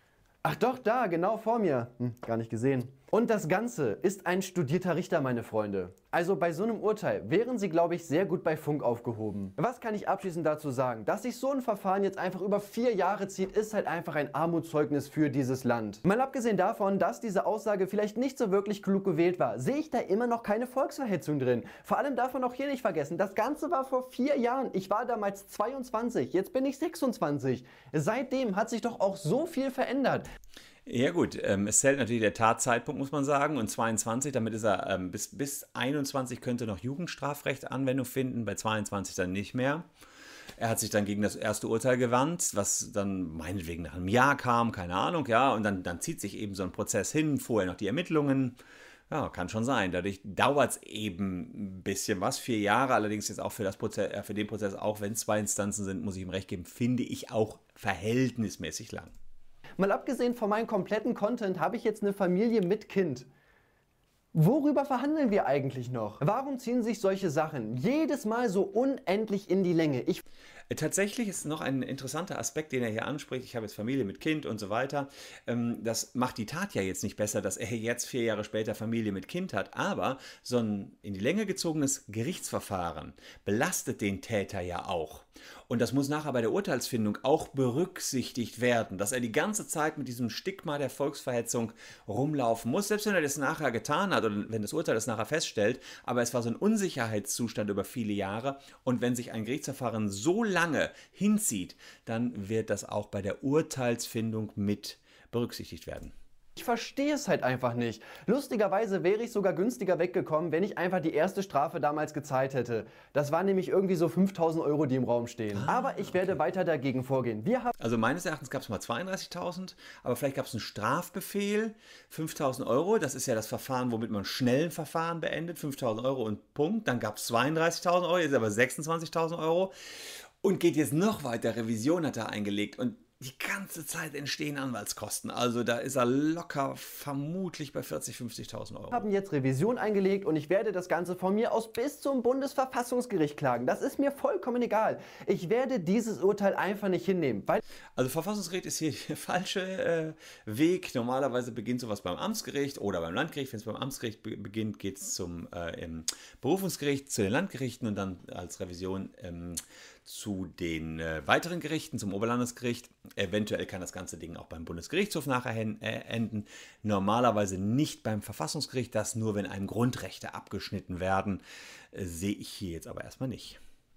Ach doch, da, genau vor mir. Hm, gar nicht gesehen. Und das Ganze ist ein studierter Richter, meine Freunde. Also bei so einem Urteil wären Sie, glaube ich, sehr gut bei Funk aufgehoben. Was kann ich abschließend dazu sagen? Dass sich so ein Verfahren jetzt einfach über vier Jahre zieht, ist halt einfach ein Armutszeugnis für dieses Land. Mal abgesehen davon, dass diese Aussage vielleicht nicht so wirklich klug gewählt war, sehe ich da immer noch keine Volksverhetzung drin. Vor allem darf man auch hier nicht vergessen, das Ganze war vor vier Jahren. Ich war damals 22, jetzt bin ich 26. Seitdem hat sich doch auch so viel verändert. Ja gut, ähm, es zählt natürlich der Tatzeitpunkt, muss man sagen. Und 22, damit ist er ähm, bis, bis 21 könnte noch Jugendstrafrecht Anwendung finden, bei 22 dann nicht mehr. Er hat sich dann gegen das erste Urteil gewandt, was dann meinetwegen nach einem Jahr kam, keine Ahnung, ja. Und dann, dann zieht sich eben so ein Prozess hin, vorher noch die Ermittlungen. Ja, kann schon sein. Dadurch dauert es eben ein bisschen was. Vier Jahre, allerdings jetzt auch für, das Prozess, äh, für den Prozess, auch wenn es zwei Instanzen sind, muss ich ihm recht geben, finde ich auch verhältnismäßig lang. Mal abgesehen von meinem kompletten Content habe ich jetzt eine Familie mit Kind. Worüber verhandeln wir eigentlich noch? Warum ziehen sich solche Sachen jedes Mal so unendlich in die Länge? Ich Tatsächlich ist noch ein interessanter Aspekt, den er hier anspricht. Ich habe jetzt Familie mit Kind und so weiter. Ähm, das macht die Tat ja jetzt nicht besser, dass er jetzt vier Jahre später Familie mit Kind hat. Aber so ein in die Länge gezogenes Gerichtsverfahren belastet den Täter ja auch. Und das muss nachher bei der Urteilsfindung auch berücksichtigt werden, dass er die ganze Zeit mit diesem Stigma der Volksverhetzung rumlaufen muss, selbst wenn er das nachher getan hat oder wenn das Urteil das nachher feststellt. Aber es war so ein Unsicherheitszustand über viele Jahre. Und wenn sich ein Gerichtsverfahren so lange hinzieht, dann wird das auch bei der Urteilsfindung mit berücksichtigt werden. Ich verstehe es halt einfach nicht. Lustigerweise wäre ich sogar günstiger weggekommen, wenn ich einfach die erste Strafe damals gezahlt hätte. Das waren nämlich irgendwie so 5000 Euro, die im Raum stehen. Ah, aber ich werde weiter dagegen vorgehen. Wir haben also meines Erachtens gab es mal 32.000, aber vielleicht gab es einen Strafbefehl, 5000 Euro. Das ist ja das Verfahren, womit man schnell ein Verfahren beendet. 5000 Euro und Punkt. Dann gab es 32.000 Euro, jetzt aber 26.000 Euro. Und geht jetzt noch weiter. Revision hat er eingelegt. Und die ganze Zeit entstehen Anwaltskosten. Also da ist er locker vermutlich bei 40.000, 50.000 Euro. Wir haben jetzt Revision eingelegt und ich werde das Ganze von mir aus bis zum Bundesverfassungsgericht klagen. Das ist mir vollkommen egal. Ich werde dieses Urteil einfach nicht hinnehmen. Weil also Verfassungsgericht ist hier der falsche äh, Weg. Normalerweise beginnt sowas beim Amtsgericht oder beim Landgericht. Wenn es beim Amtsgericht be beginnt, geht es zum äh, Berufungsgericht, zu den Landgerichten und dann als Revision ähm, zu den äh, weiteren Gerichten, zum Oberlandesgericht. Eventuell kann das ganze Ding auch beim Bundesgerichtshof nachher äh, enden. Normalerweise nicht beim Verfassungsgericht, das nur, wenn einem Grundrechte abgeschnitten werden, äh, sehe ich hier jetzt aber erstmal nicht